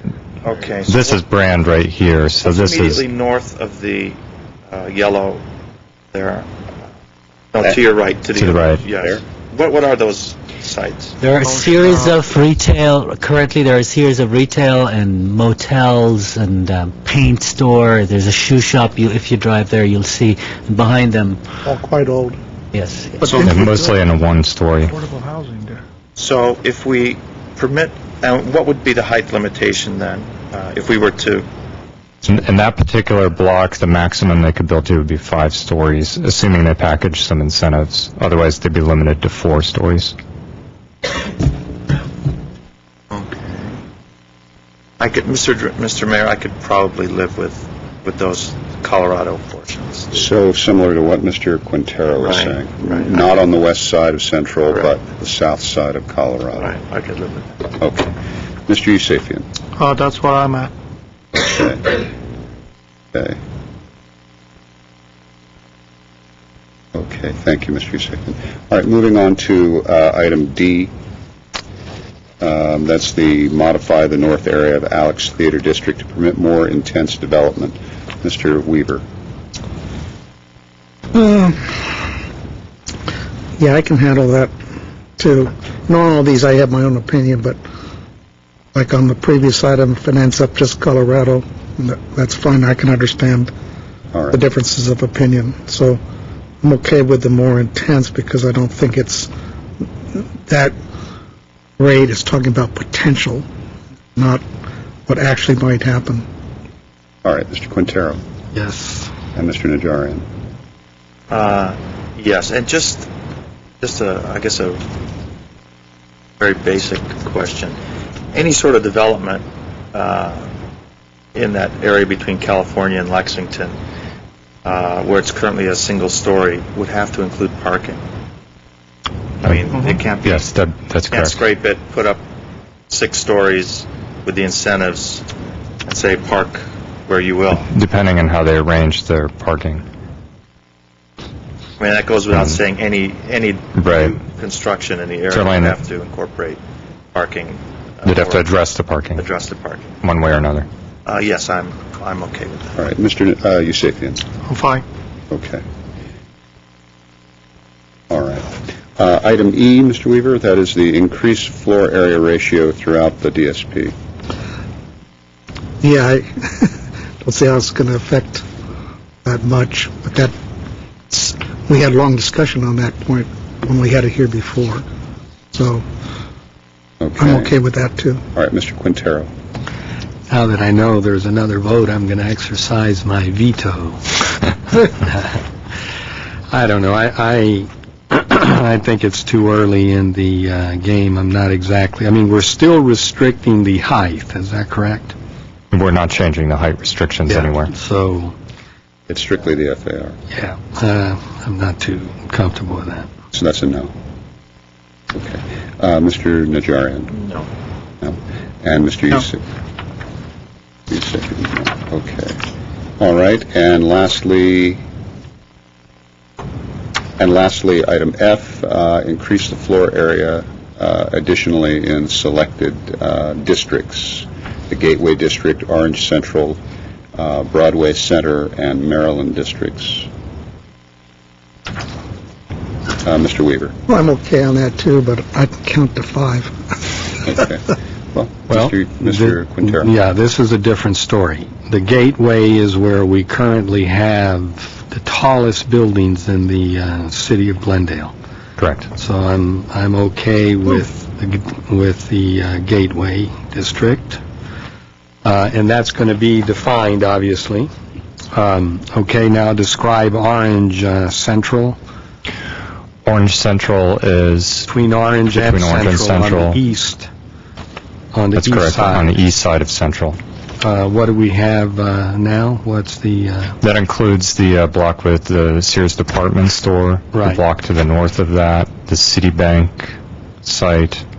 Okay. so This is Brand right here, so what's this is, Immediately north of the uh, yellow there. No, to your right, to the. To the right. Yes. What, what are those sites? There are a series of retail, currently there are a series of retail and motels and um, paint store. There's a shoe shop. You, If you drive there, you'll see behind them, all quite old. yes. yeah, mostly in a one-story. Affordable housing there. So if we permit, and what would be the height limitation then? uh, If we were to, In in that particular block, the maximum they could build to would be five stories, assuming they package some incentives. Otherwise, they'd be limited to four stories. I could, Mr. Dr- Mr. Mayor, I could probably live with, with those Colorado portions. So similar to what Mr. Quintero was Right, saying. right. Not on the west side of Central, Correct. but the south side of Colorado. Right, I could live with that. Okay. Mr. Yusefian? Oh, that's where I'm at. Okay. Okay, thank you, Mr. Yusefian. All right, moving on to uh, item D. Um, That's the modify the north area of Alex Theater District to permit more intense development. Mr. Weaver? Um, Yeah, I can handle that, too. And on all these, I have my own opinion, but like on the previous item, finance up just Colorado, tha- that's fine, I can understand All right. the differences of opinion. So I'm okay with the more intense, because I don't think it's, that rate is talking about potential, not what actually might happen. All right, Mr. Quintero Yes. and Mr. Najarian. Uh, Yes, and just, just a, I guess a very basic question. Any sort of development uh, in that area between California and Lexington, uh, where it's currently a single story, would have to include parking. I mean, it can't Mm-hmm. be, Yes, that, that's can't correct. scrape it, put up six stories with the incentives, and say, park where you will. Depending on how they arrange their parking. I mean, that goes without Mm. saying, any, any Right. new construction in the area Certainly would not. have to incorporate parking. uh, They'd have to or address the parking, Address the parking. one way or another. Uh, yes, I'm, I'm okay with that. All right, Mr. N- uh, Yusefian? I'm fine. Okay. All right. Uh, Item E, Mr. Weaver, that is the increased floor area ratio throughout the DSP. Yeah, I don't see how it's going to affect that much, but that, we had a long discussion on that point when we had it here before, so I'm okay with that, too. All right, Mr. Quintero. Now that I know there's another vote, I'm going to exercise my veto. I don't know. I, I, I think it's too early in the uh, game. I'm not exactly, I mean, we're still restricting the height, is that correct? We're not changing the height restrictions anywhere. So, It's strictly the FAR, yeah, uh, I'm not too comfortable with that. so that's a no. Okay. Uh, Mr. Najarian No. and Mr. Yusef. Yusefian, no. okay. All right, and lastly, and lastly, item F, uh, increase the floor area uh, additionally in selected uh, districts, the Gateway District, Orange Central, uh, Broadway Center, and Maryland districts. Uh, Mr. Weaver? Well, I'm okay on that, too, but I'd count to five. Okay. Well, Well, Mr. Mr. the- Quintero? Yeah, this is a different story. The gateway is where we currently have the tallest buildings in the uh, city of Glendale. Correct. So I'm, I'm okay with, the g- with the uh, Gateway District, Uh, and that's going to be defined, obviously. Um, Okay, now describe Orange uh, Central, Orange Central is, between Orange and Between Orange and Central on Central. the east, on the that's east correct, on the side. east side of Central. Uh, What do we have uh, now? What's the, uh, That includes the uh, block with the Sears Department Store, the Right. block to the north of that, the Citibank site.